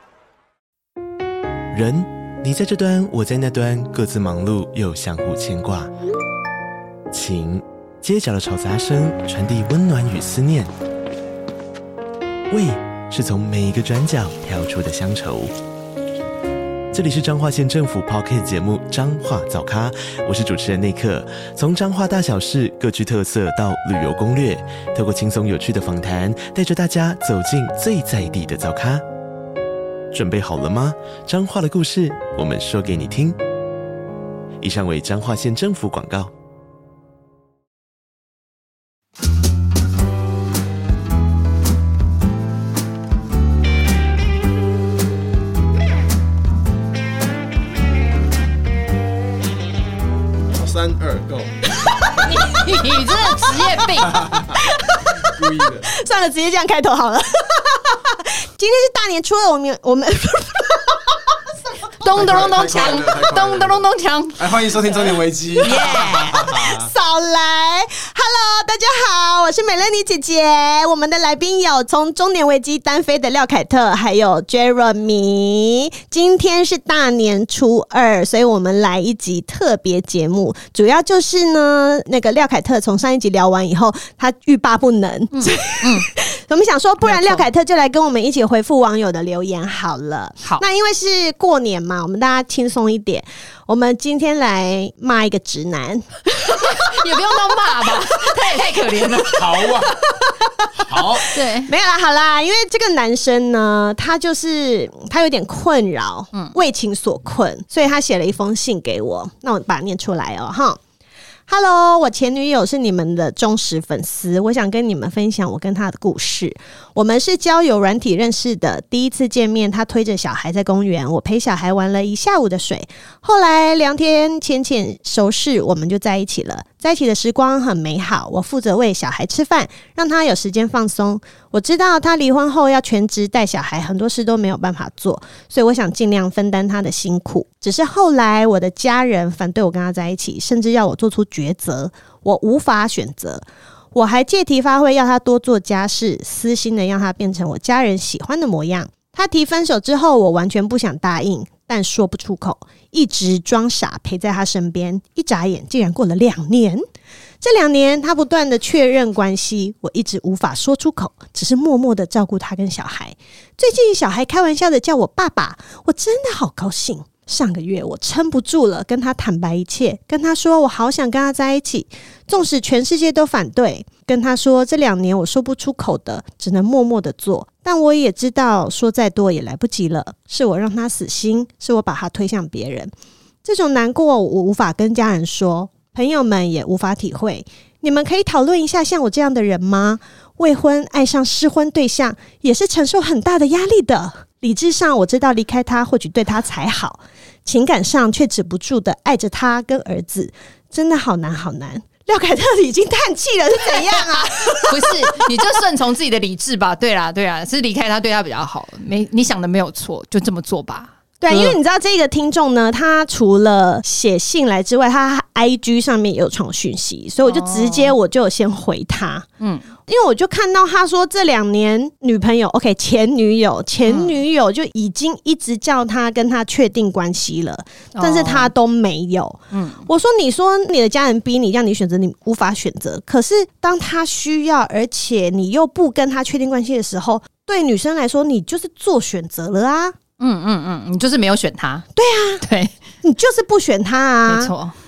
人，你在这端，我在那端，各自忙碌又相互牵挂。情，街角的吵杂声传递温暖与思念。味，是从每一个转角跳出的乡愁。这里是彰化县政府 p o c k t 节目《彰化早咖》，我是主持人内克。从彰化大小事各具特色到旅游攻略，透过轻松有趣的访谈，带着大家走进最在地的早咖。准备好了吗？彰化的故事，我们说给你听。以上为彰化县政府广告。三二 go，你你这个职业病，故意 的。算了，直接这样开头好了。 今天是大年初二，我们我们咚咚咚咚锵太快了太快，了咚咚咚咚锵。哎，欢迎收听《中年危机》。 少来，Hello，大家好，我是美乐妮姐姐。我们的来宾有从中年危机单飞的廖凯特，还有 Jeremy。今天是大年初二，所以我们来一集特别节目，主要就是呢，那个廖凯特从上一集聊完以后，他欲罢不能，所以我们想说，不然没有廖错凯特就来跟我们一起回复网友的留言好了。好那因为是过年嘛，我们大家轻松一点。我们今天来骂一个直男，也不用到骂吧，他也 太可怜了。好啊，好，对，没有啦，好啦，因为这个男生呢，他就是他有点困扰，嗯，为情所困，所以他写了一封信给我，那我把它念出来哦，哈。Hello，我前女友是你们的忠实粉丝，我想跟你们分享我跟她的故事。我们是交友软体认识的，第一次见面，她推着小孩在公园，我陪小孩玩了一下午的水，后来聊天浅浅熟识，我们就在一起了。在一起的时光很美好，我负责喂小孩吃饭，让他有时间放松。我知道他离婚后要全职带小孩，很多事都没有办法做，所以我想尽量分担他的辛苦。只是后来我的家人反对我跟他在一起，甚至要我做出抉择，我无法选择。我还借题发挥，要他多做家事，私心的让他变成我家人喜欢的模样。他提分手之后，我完全不想答应，但说不出口，一直装傻陪在他身边。一眨眼，竟然过了两年。这两年，他不断的确认关系，我一直无法说出口，只是默默的照顾他跟小孩。最近小孩开玩笑的叫我爸爸，我真的好高兴。上个月我撑不住了，跟他坦白一切，跟他说我好想跟他在一起，纵使全世界都反对，跟他说这两年我说不出口的，只能默默的做。但我也知道说再多也来不及了，是我让他死心，是我把他推向别人。这种难过我无法跟家人说，朋友们也无法体会。你们可以讨论一下像我这样的人吗？未婚爱上失婚对象也是承受很大的压力的。理智上我知道离开他或许对他才好，情感上却止不住的爱着他跟儿子，真的好难好难。廖凯特已经叹气了，是怎样啊？不是，你就顺从自己的理智吧。对啦，对啦，是离开他对他比较好。没，你想的没有错，就这么做吧。对，啊嗯因为你知道这个听众呢，他除了写信来之外，他 I G 上面也有传讯息，所以我就直接我就有先回他，嗯嗯，因为我就看到他说这两年女朋友，OK 前女嗯友前女友就已经一直叫他跟他确定关系了，但是他都没有，嗯哦嗯，我说你说你的家人逼你让你选择，你无法选择，可是当他需要，而且你又不跟他确定关系的时候，对女生来说，你就是做选择了啊。嗯嗯嗯，你就是没有选他。对啊，对，你就是不选他啊，没错。